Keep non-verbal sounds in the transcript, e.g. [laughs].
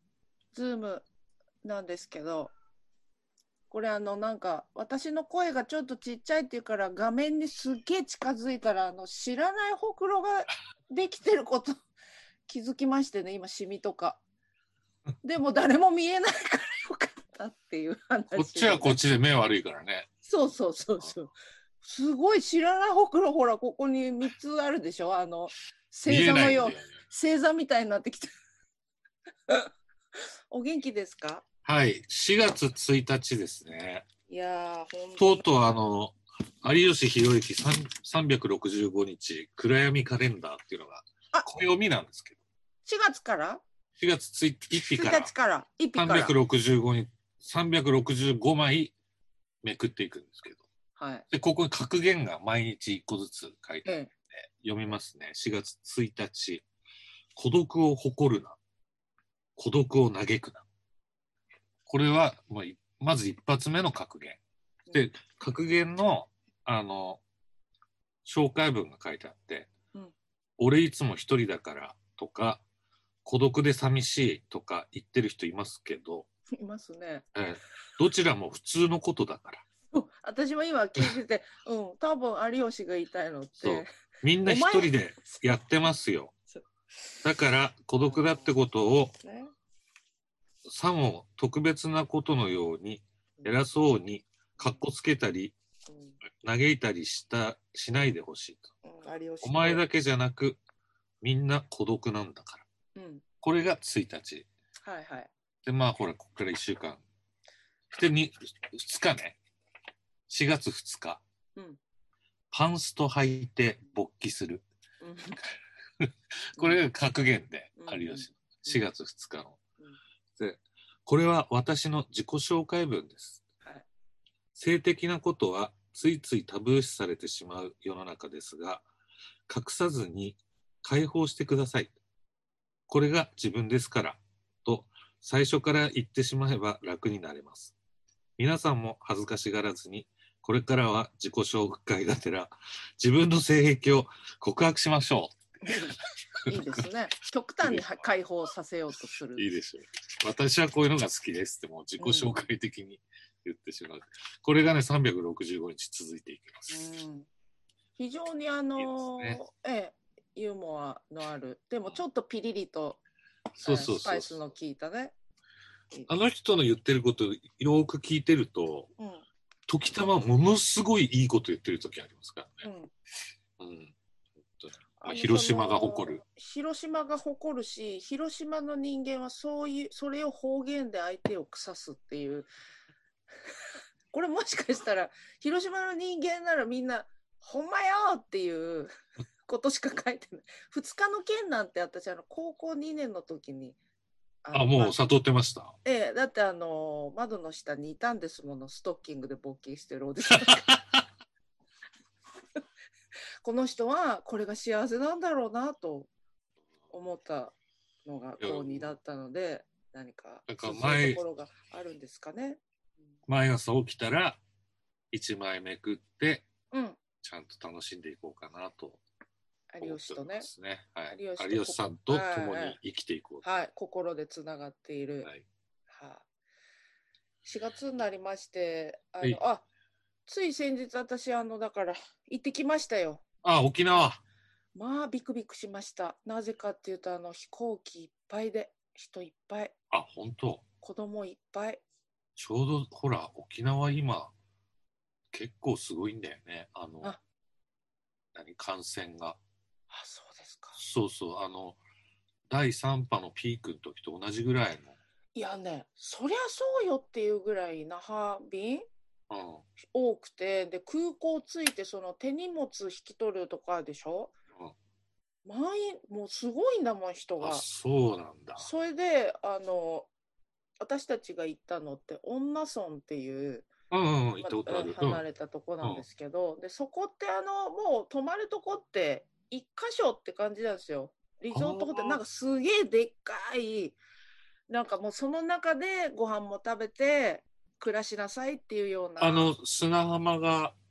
ズームなんですけど、これあの、なんか、私の声がちょっとちっちゃいっていうから、画面にすっげえ近づいたら、あの、知らないほくろができてること [laughs] 気づきましてね、今、シミとか。でも誰も見えないからよかったっていう話。こっちはこっちで目悪いからね。そうそうそうそう。すごい知らないほくろ、ほら、ここに3つあるでしょあの、星座のよう、星座みたいになってきた。 [laughs] お元気ですかはい、4月1日ですね。いやー、とうとうあの、有吉弘行365日暗闇カレンダーっていうのが、これ読みなんですけど。 4月から4月 1, 1日から。 1日から。 1日から。365日、365枚めくっていくんですけど。はい。で、ここに格言が毎日1個ずつ書いてあるんで、うん、読みますね。4月1日。孤独を誇るな。孤独を嘆くな。これは、もう、まず一発目の格言。で、格言の、あの、紹介文が書いてあって、うん、俺いつも一人だからとか、孤独で寂しいとか言ってる人いますけど。いますね。えー、どちらも普通のことだから。私も今聞いて [laughs] て、うん、多分有吉が言いたいのって。みんな一人でやってます [laughs] よ。だから孤独だってことを、ね、さも特別なことのように、偉そうに、かっこつけたり、うん、嘆いたりしたしないでほしいと、うん、お前だけじゃなく、みんな孤独なんだから。うん、これが1日。はいはい。で、まあほら、ここから1週間。で、2, 2日ね。4月2日。うん、パンスト履いて勃起する。うん、 [laughs] これが格言で、有吉。4月2日の。で、これは私の自己紹介文です。はい、性的なことはついついタブー視されてしまう世の中ですが、隠さずに解放してください。これが自分ですから、と最初から言ってしまえば楽になれます。皆さんも恥ずかしがらずに、これからは自己紹介がてら、自分の性癖を告白しましょう。いいですね。極端に解放させようとする。いいでしょう。私はこういうのが好きですって、もう自己紹介的に言ってしまう。うん、これがね、365日続いていきます。うん、非常にあのーね、ええ、ユーモアのあるでもちょっとピリリとスパイスの効いたねあの人の言ってることよく聞いてると、うん、時たまものすごいいいこと言ってる時ありますからね、うん、うん、広島が誇る広島が誇るし広島の人間はそういうそれを方言で相手を腐すっていう [laughs] これもしかしたら広島の人間ならみんな「ほんまよ!」っていう [laughs] ことしか書いてない。2日の件なんて私あの高校2年の時に。あもう悟ってました。ええ、だってあの窓の下にいたんですものストッキングで勃起してるおじ [laughs] さん。この人はこれが幸せなんだろうなと思ったのが高2だったので何かそういうところがあるんですかね。毎朝起きたら1枚めくって、うん、ちゃんと楽しんでいこうかなと有吉とね、ねはい、有吉有吉さんと共に生きていこう、はい、はい、心でつながっている、はいはあ、4月になりましてあの、あつい先日私あのだから行ってきましたよあ沖縄まあビクビクしましたなぜかっていうとあの飛行機いっぱいで人いっぱいあ本当子供いっぱいちょうどほら沖縄今結構すごいんだよねあのあ何感染があそうですかそうそうあの第3波のピークの時と同じぐらいのいやねそりゃそうよっていうぐらい那覇便、うん、多くてで空港着いてその手荷物引き取るとかでしょ、うん、満員もうすごいんだもん人がそうなんだそれであの私たちが行ったのって女村っていううんうん、行ったことある、離れたとこなんですけど、うん、でそこってあのもう泊まるとこって一箇所って感じなんですよ。リゾートホテル、なんかすげえでっかい、なんかもうその中でご飯も食べて、暮らしなさいっていうような。あの、砂浜が。